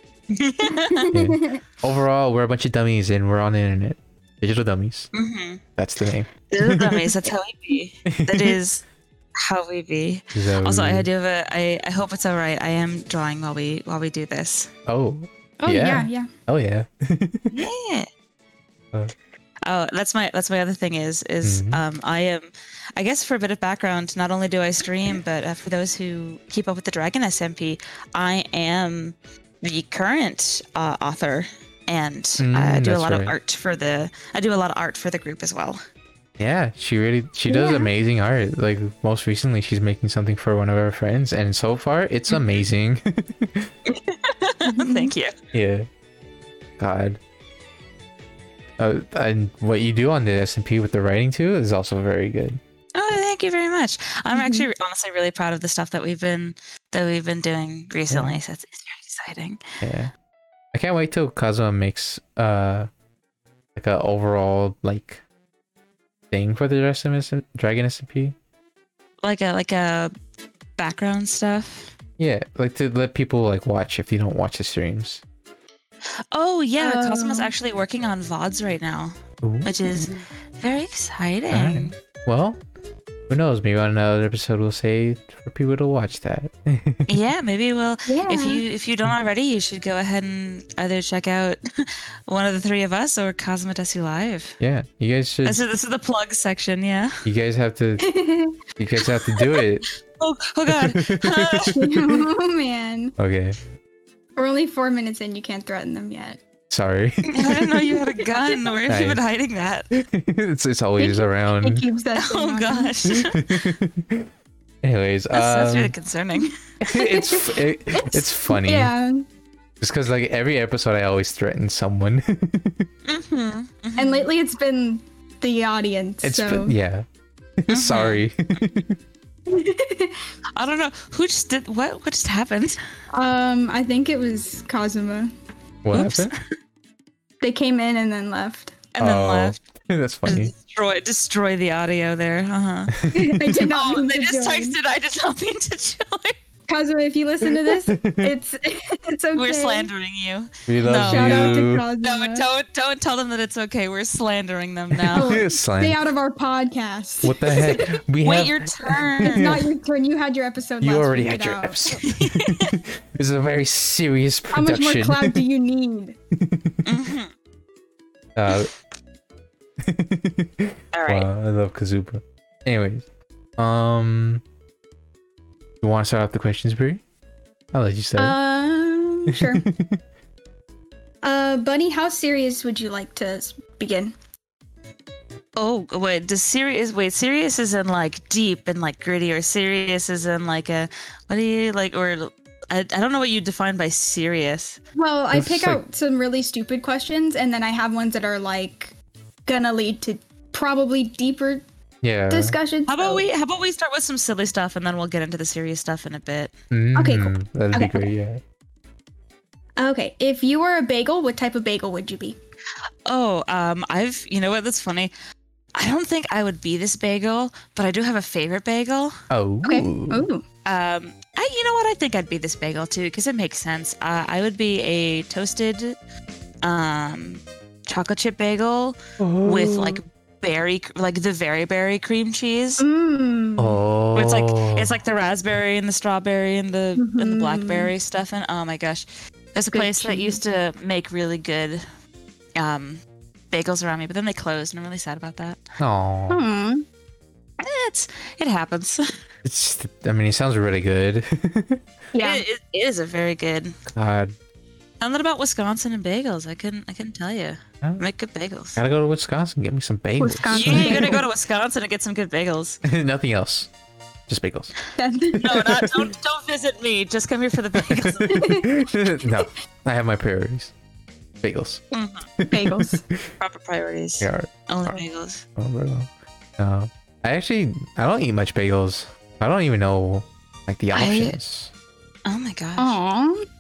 Yeah. Overall, we're a bunch of dummies and we're on the internet. Digital dummies. Mhm. That's the name. Those are dummies. That's how we be. That is how we be. Is that Also, I weird? do have a. I I hope it's all right. I am drawing while we while we do this. Oh, oh yeah. yeah, yeah. oh yeah. Yeah. Uh. Oh, that's my that's my other thing is is Mhm. um I am I guess for a bit of background, not only do I stream, but uh, for those who keep up with the Dragon SMP, I am the current uh, author and uh, I Mm, do a that's lot of right. art for the I do a lot of art for the group as well. Yeah, she really she does Yeah. amazing art. Like most recently, she's making something for one of our friends, and so far, it's amazing. Thank you. yeah. God. Uh, and what you do on the S and P with the writing too is also very good. Oh, thank you very much. I'm Mm-hmm. actually honestly really proud of the stuff that we've been that we've been doing recently. So it's, it's very exciting. Yeah. I can't wait till Kazuma makes uh like a overall like thing for the Dragon S- Dragon SMP. Like a like a background stuff. Yeah, like to let people like watch if you don't watch the streams. Oh yeah, Cosmo's Oh. actually working on VODs right now, Ooh. which is Mm-hmm. very exciting. Alright. Well, who knows? Maybe on another episode we'll say for people to watch that. Yeah, maybe we'll Yeah. if you if you don't already, you should go ahead and either check out one of the three of us or Cosmo Desu Live. yeah, you guys should. This is this is the plug section, yeah. You guys have to. You guys have to do it. Oh oh god. oh man. Okay, We're only four minutes in. You can't threaten them yet. sorry. I didn't know you had a gun. Where have you Nice. been hiding that? it's it's always It around. keeps that. Oh thing on. gosh. That's, Anyways, that's really Hmm? um, concerning. it's f- it, it's funny. Yeah. Just because like every episode, I always threaten someone. hmm And lately, it's been the audience. It's so been- yeah. Uh-huh. Sorry. I don't know. Who just did what what just happened? um, I think it was Kazuma. what Oops. happened? They came in and then left. And then Oh, left. That's funny. Destroy destroy the audio there. Uh-huh. I did not. Oh, mean they to just join. texted. I did not mean to join. Kazuma, if you listen to this, it's it's okay. We're slandering you. We love Shout out to you. Kazuma. No, don't don't tell them that it's okay. We're slandering them now. Well, Slam. Stay out of our podcast. What the heck? We Wait have your It's turn. not your turn. You had your episode. you last already week had your out. episode. this is a very serious How much production. more cloud do you need? Mhm. Uh, All right. wow, I love Kazuba. Anyways, um, you want to start off the questions, Bree? I'll let you start. Um, sure. uh, Bunny, how serious would you like to s- begin? Oh wait, does serious wait, serious is in like deep and like gritty or serious is in like a what do you like or I, I don't know what you define by serious. Well, I It's pick like- out some really stupid questions, and then I have ones that are like gonna lead to probably deeper Uh-huh. yeah. discussions. How about so- we how about we start with some silly stuff and then we'll get into the serious stuff in a bit. Okay, cool. Mm, That'd Okay, be great. Yeah. Okay, if you were a bagel, what type of bagel would you be? Oh, um I've you know what that's funny. I don't think I would be this bagel, but I do have a favorite bagel. Oh. Okay. Ooh. Um, I, you know what? I think I'd be this bagel too because it makes sense. Uh, I would be a toasted, um, chocolate chip bagel with like berry, like the very berry cream cheese. Mmm. Oh. Where It's like it's like the raspberry and the strawberry and the and the Mhm. blackberry stuff and oh my gosh, there's a Good place that used to make really good, um, bagels around me, but then they closed and I'm really sad about that. Oh. Aw. Eh, It's it happens. It's. Just, I mean, it sounds really good. Yeah. It- it- it is a very good God, Something about Wisconsin and bagels. I couldn't. I couldn't tell you. Huh? Make good bagels. gotta go to Wisconsin. Get me some bagels. Wisconsin. Yeah, you're gonna go to Wisconsin and get some good bagels. Nothing else. Just bagels. No, not, don't don't visit me. Just come here for the bagels. no, I have my priorities. Bagels. bagels. Proper priorities. Yeah. Only Alright. bagels. I don't know. No, I actually I don't eat much bagels. I don't even know like the I- options. Oh my gosh. Aw.